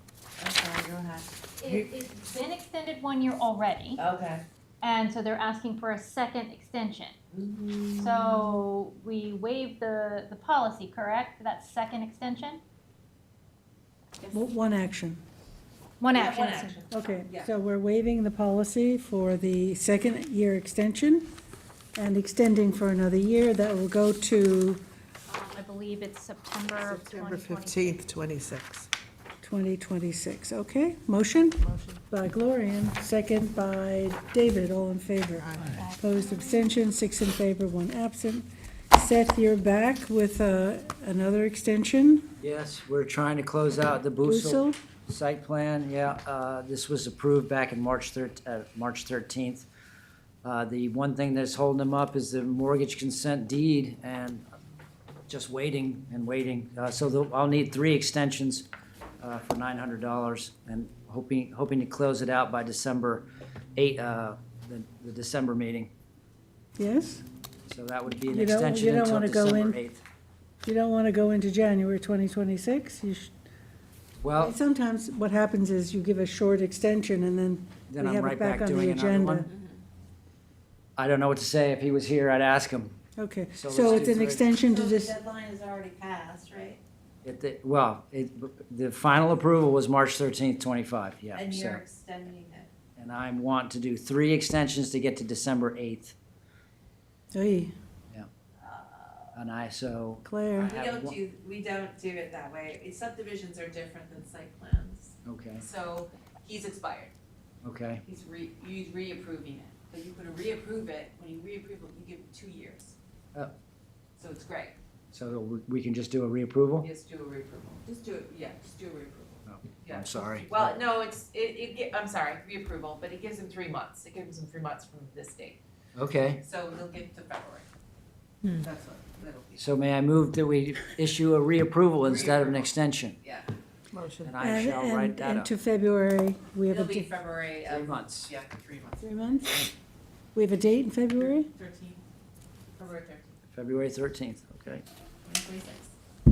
I'm sorry, go ahead. It, it's been extended one year already. Okay. And so they're asking for a second extension. Mm-hmm. So we waived the, the policy, correct, for that second extension? W- One action. One Yeah, action. one action. Okay, Yeah. so we're waiving the policy for the second year extension and extending for another year. That will go to Um, I believe it's September of September 2020. 15th, 26. 2026, okay? Motion Motion. by Gloria, second by David, all in favor. Opposed, abstention, six in favor, one absent. Seth, you're back with uh, another extension. Yes, we're trying to close out the Boozle Bussel, site plan, yeah. uh, This was approved back in March thir, uh, March thirteenth. Uh, the one thing that's holding them up is the mortgage consent deed and just waiting and waiting. Uh, so the- I'll need three extensions, uh, for nine hundred dollars and hoping, hoping to close it out by December eight, uh, the, the December meeting. yes? So that would be an You don't- you extension don't until wanna go in- December eighth. You don't want to go into January 2026? You sh- Well, Sometimes what happens is you give a short extension and then then we I'm have it right back back on the doing another agenda. one. I don't know what to say. If he was here, I'd ask him. Okay, So so let's it's do an three. extension to this, deadline is already passed, right? It, the- well, it, the final approval was March thirteenth, twenty-five, yeah. And so- you're extending it. And I want to do three extensions to get to December eighth, hey, and I, so, Claire, We have don't one- do, we don't do it that way. It- Subdivisions are different than site plans. okay, So he's expired. okay, He's re, he's reapproving it. But you can reapprove it. When you reapprove it, you give it two years. Oh. So it's great. so we- we can just do a reapproval? Just do a reapproval. Just do it, yeah, just do a reapproval. Oh, Yeah. I'm sorry. Well, no, it's, it, it, gi- I'm sorry, reapproval, but it gives him three months. It gives him three months from this date. Okay, So he'll get to February. Hmm. That's what, that'll be, so may I move that we issue a reapproval instead of an extension? yeah. Motion. And I and, shall write and, that and up. to February, we have a, It'll be di- February Three of, months. yeah, three months. three months? We have a date in February? Thirteen, February thirteen, February thirteenth, okay. twenty twenty-six.